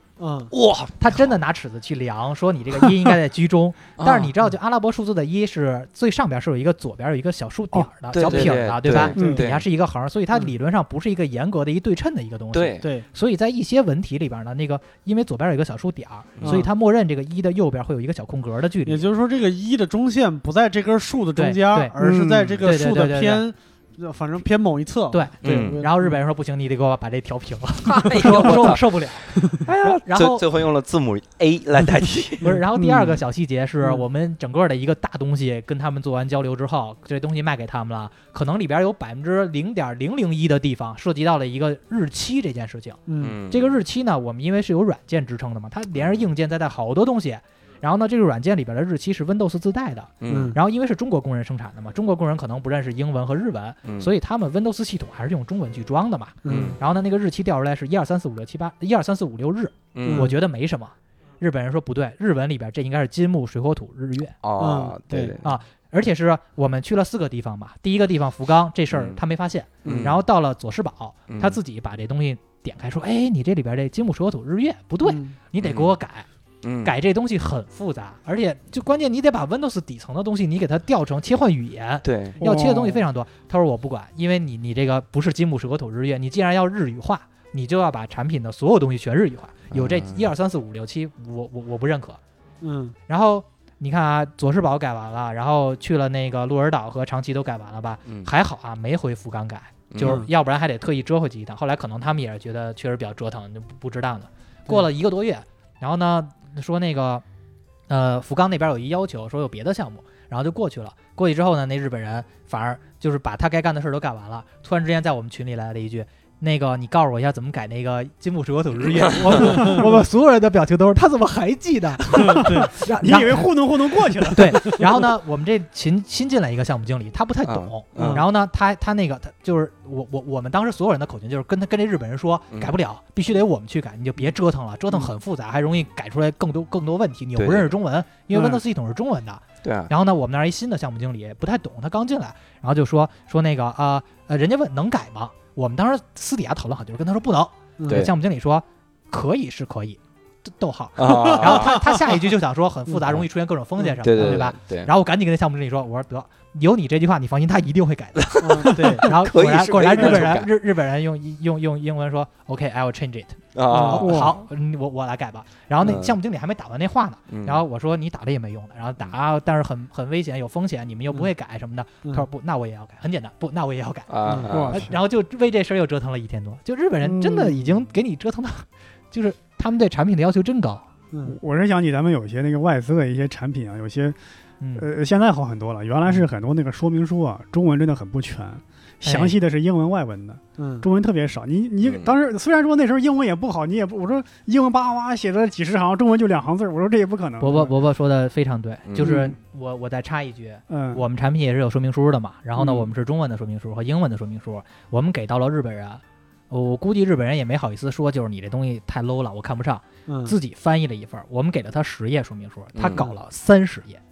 嗯哇，他真的拿尺子去量，说你这个一应该在居 中。但啊是你知道，就阿拉伯数字的一是最上边是有一个左边有一个小竖点儿的、对小对撇儿对的，对吧？对嗯底下是一个横，所以它嗯理论上不是一个严格的一对称的一个东西。对，对，所以在一些文体里边呢，那个因为左边有一个小数点儿，嗯所以它默认这个一的右边会有一个小空格的距也离。就是说这个一的中线不在这根树的中间对对，而是在这个嗯树对对对的对偏，呃反正偏某一侧。对嗯对，然后日本人说不行，你得给我把这调 平了，说我说我受不了。哎然最后最后用了字母 A 来代替。不是，然后第嗯二个小细节是嗯我们整个的一个大东西，跟他们做完交流之后，这东西卖给他们了，可能里边有百分之零点零零一的地方涉及到了一个日期这件事情。嗯这个日期呢，我们因为是有软件支撑的嘛，它连着硬件在带好多东西。然后呢，这个软件里边的日期是 Windows 自带的。嗯，然后因为是中国工人生产的嘛，中国工人可能不认识英文和日文，嗯所以他们 Windows 系统还是用中文去装的嘛。嗯然后呢，那个日期调出来是一二三四五六七八，一二三四五六日。嗯我觉得没什么。日本人说不对，日文里边这应该是金木水火土日月，哦嗯，对对对，而且是我们去了四个地方嘛。第一个地方福冈这事儿嗯他没发现，嗯然后到了佐世保，嗯他自己把这东西点开说：“哎，你这里边这金木水火土日月不对，嗯你得给我改。嗯改这东西很复杂，而且就关键你得把 Windows 底层的东西你给它调成切换语言。对，要切的东西哦非常多，他说我不管，因为你你这个不是金木水火土日月，你既然要日语化，你就要把产品的所有东西全日语化。有这嗯一二三四五六七，我我我不认可。嗯然后你看啊，佐世保改完了，然后去了那个鹿儿岛和长崎都改完了吧？嗯还好啊，没回福冈改，就是要不然还得特意折回去一趟。后来可能他们也是觉得确实比较折腾，就不不值当的。过了一个多月，然后呢说那个呃福冈那边有一要求，说有别的项目，然后就过去了。过去之后呢，那日本人反而就是把他该干的事儿都干完了，突然之间在我们群里来了一句。那个，你告诉我一下怎么改那个金木水火土日月？我我们所有人的表情都是他怎么还记得？对， 你以为糊弄糊弄过去 了？对，然后呢，我们这新新进来一个项目经理，他不太懂。啊嗯嗯然后呢，他他那个他就是我我我们当时所有人的口径就是跟他跟这日本人说嗯改不了，必须得我们去改，你就别折腾了，折腾很复杂，还容易改出来更多更多问题。你又不对认识中文，因嗯为 Windows 系统是中文的。对啊，然后呢，我们那儿一新的项目经理不太懂，他刚进来，然后就说 说那个啊呃，人家问能改吗？我们当时私底下讨论好，就是跟他说不能。嗯对项目经理说可以是可以，逗号。啊然后他他下一句就想说很复杂，嗯容易出现各种风险什么对的，对吧？？对，然后我赶紧跟那项目经理说，我说得有你这句话，你放心，他一定会改的。嗯 对，然后可果以然是果然没日人本就改人日日本人用英用用英文说 OK，I、will change it，、啊哦，好，嗯我我来改吧。然后那嗯项目经理还没打完那话呢，嗯然后我说你打了也没用的，然后打啊但是很很危险，有风险，你们又不会改什么的。嗯他说不，那我也要改，很简单，不，那我也要改。啊，哇呃然后就为这事儿又折腾了一天多，就日本人真的已经给你折腾到，嗯 就是他们对产品的要求真高。嗯我是想起咱们有些那个外资的一些产品啊，有些嗯，哎呃现在好很多了，原来是很多那个说明书啊，中文真的很不全。详细的是英文外文的，嗯，中文特别少。你你嗯当时虽然说那时候英文也不好，你也不我说英文叭叭写了几十行，中文就两行字儿，我说这也不可能。伯伯伯伯说的非常对，嗯就是我我再插一句，嗯，我们产品也是有说明书的嘛，然后呢，嗯我们是中文的说明书和英文的说明书，我们给到了日本人。我我估计日本人也没好意思说，就是你这东西太 low 了，我看不上，嗯自己翻译了一份儿。我们给了他十页说明书，他嗯搞了三十页，